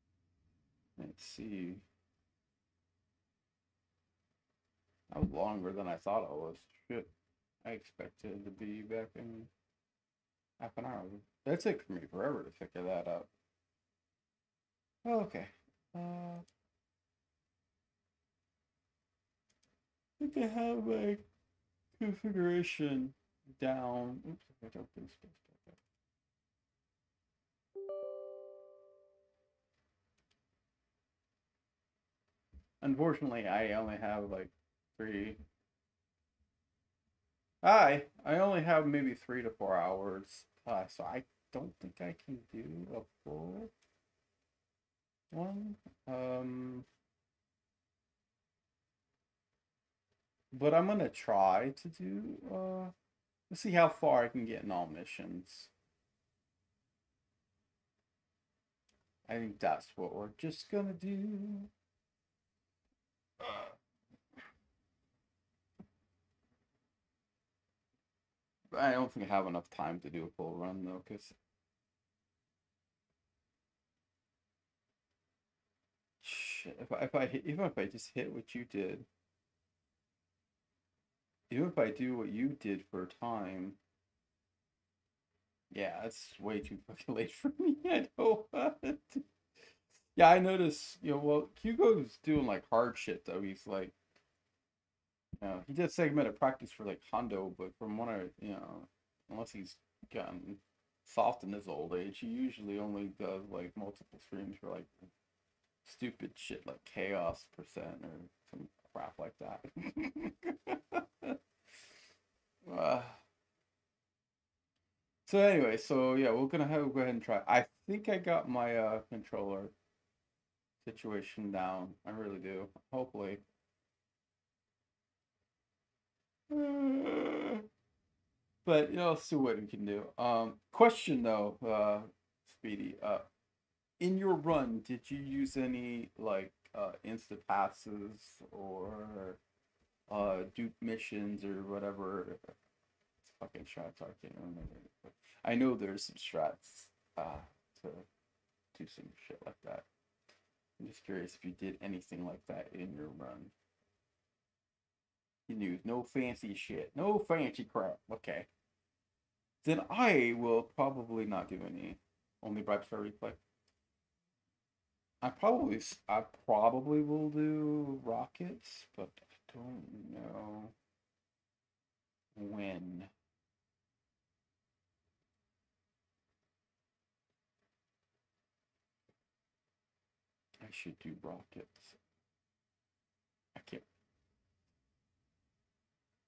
see. That was longer than I thought it was. Shit. I expected to be back in half an hour. That took me forever to figure that out. Okay. Uh, I think I have my configuration down. Oops, I don't think space Unfortunately, I only have like three. I I only have maybe three to four hours, uh, so I don't think I can do a full one. Um, but I'm gonna try to do. Uh, let's see how far I can get in all missions. I think that's what we're just gonna do. I don't think I have enough time to do a full run though, because shit, if I if I even if I just hit what you did, even if I do what you did for a time, yeah, that's way too fucking late for me. I don't know. Yeah, I noticed. You know, well, Hugo's doing like hard shit though. He's like you know, he did segment of practice for like Hondo, but from what I, you know, unless he's gotten soft in his old age, he usually only does like multiple streams for like stupid shit like chaos percent or some crap like that. uh, so anyway, so yeah, we're gonna have go ahead and try. I think I got my uh, controller situation down. I really do. Hopefully. but you know, see what we can do. Um, question though, uh, Speedy, uh, in your run, did you use any like uh, insta passes or uh, dupe missions or whatever? Fucking strats, I can't remember. I know there's some strats uh, to do some shit like that. I'm just curious if you did anything like that in your run news. No fancy shit. No fancy crap. Okay. Then I will probably not do any. Only bribes for replay. I probably I probably will do rockets, but I don't know when. I should do rockets. I can't